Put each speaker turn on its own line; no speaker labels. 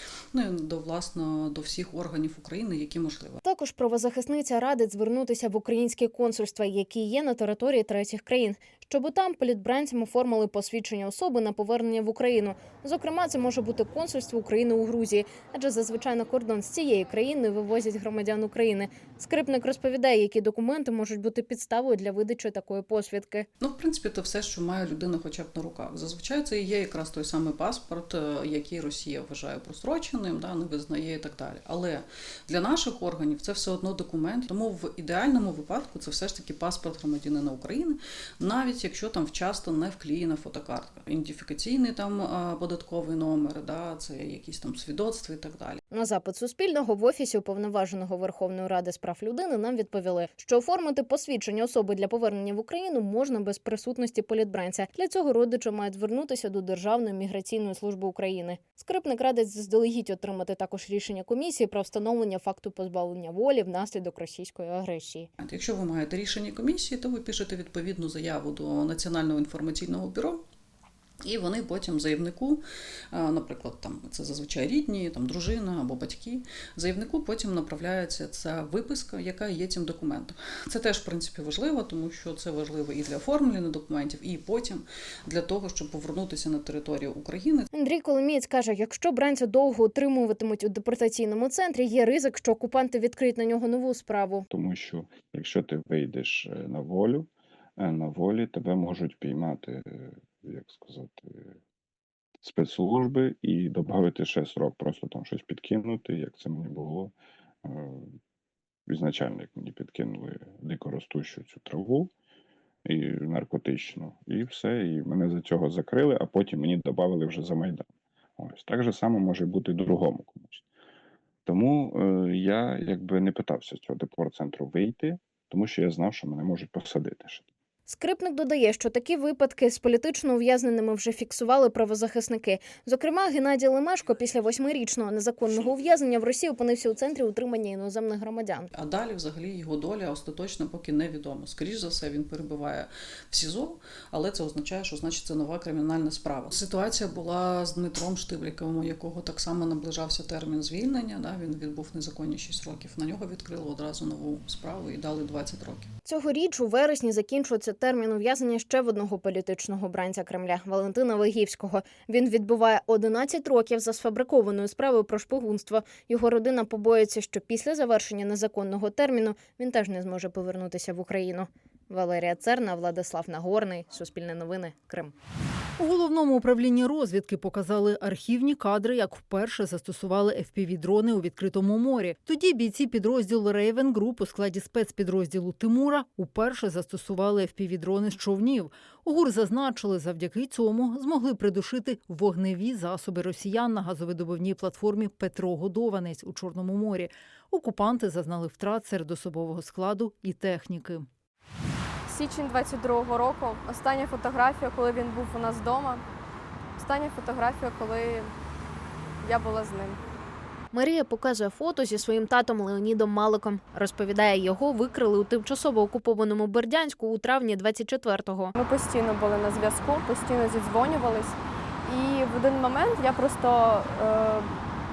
ну і до власно до всіх органів України, які можливо.
Також правозахисниця радить звернутися в українські консульства, які є на території третіх країн, щоб там політбранцям оформили посвідчення особи на повернення в Україну. Зокрема, це може бути консульство України у Грузії, адже зазвичай на кордон з цієї країни вивозять громадян України. Скрипник розповідає, які документи можуть бути підставою для видачі такої посвідки.
Ну, в принципі, це все, що має людина хоча б на руках. Зазвичай це і є якраз той самий паспорт, е, який Росія вважає простроченим, да, не визнає і так далі. Але для наших органів це все одно документ. Тому в ідеальному випадку це все ж таки паспорт громадянина України, навіть якщо там вчасно не вклеєна фотокартка. Ідентифікаційний там е, податковий номер, да, це якісь там свідоцтва і так далі.
На запит Суспільного в офісі уповноваженого Верховної Ради з прав людини нам відповіли, що оформити посвідчення особи для повернення в Україну можна без присутності політбранця. Для цього родичі мають звернутися до Державної міграційної служби України. Скрипник радить заздалегідь отримати також рішення комісії про встановлення факту позбавлення волі внаслідок російської агресії.
Якщо ви маєте рішення комісії, то ви пишете відповідну заяву до Національного інформаційного бюро. І вони потім заявнику, е, наприклад, там це зазвичай рідні, там дружина або батьки. Заявнику потім направляється ця виписка, яка є цим документом. Це теж в принципі важливо, тому що це важливо і для оформлення документів, і потім для того, щоб повернутися на територію України.
Андрій Коломієць каже, якщо бранця довго утримуватимуть у депортаційному центрі, є ризик, що окупанти відкриють на нього нову справу.
Тому що якщо ти вийдеш е, на волю, на волі тебе можуть піймати, е, як сказати, спецслужби і додати ще срок, просто там щось підкинути, як це мені було. е, Ізначально, як мені підкинули дикоростущу цю траву і наркотичну, і все. І мене за цього закрили, а потім мені додали вже за Майдан. Ось так же само може бути другому комусь. Тому е, я якби не питався цього депорт-центру вийти, тому що я знав, що мене можуть посадити. ще.
Скрипник додає, що такі випадки з політично ув'язненими вже фіксували правозахисники. Зокрема, Геннадій Лемешко після восьмирічного незаконного ув'язнення в Росії опинився у центрі утримання іноземних громадян.
А далі, взагалі, його доля остаточно поки невідома. Скоріш за все, він перебуває в СІЗО, але це означає, що значить це нова кримінальна справа. Ситуація була з Дмитром Штибліковим, у якого так само наближався термін звільнення. Да, він відбув незаконні 6 років. На нього відкрили одразу нову справу і дали 20 років.
Цьогоріч у вересні закінчується термін ув'язнення ще в одного політичного бранця Кремля Валентина Вигівського. Він відбуває 11 років за сфабрикованою справою про шпигунство. Його родина побоїться, що після завершення незаконного терміну він теж не зможе повернутися в Україну. Валерія Церна, Владислав Нагорний, Суспільне новини, Крим.
У головному управлінні розвідки показали архівні кадри, як вперше застосували FPV-дрони у відкритому морі. Тоді бійці підрозділу Raven Group у складі спецпідрозділу Тимура уперше застосували FPV-дрони з човнів. У ГУР зазначили, завдяки цьому змогли придушити вогневі засоби росіян на газовидобувній платформі Петро Годованець у Чорному морі. Окупанти зазнали втрат серед особового складу і техніки.
Січень 22-го року. Остання фотографія, коли він був у нас вдома. Остання фотографія, коли я була з ним.
Марія показує фото зі своїм татом Леонідом Маликом. Розповідає, його викрили у тимчасово окупованому Бердянську у травні 24-го.
Ми постійно були на зв'язку, постійно зідзвонювались. І в один момент я просто е,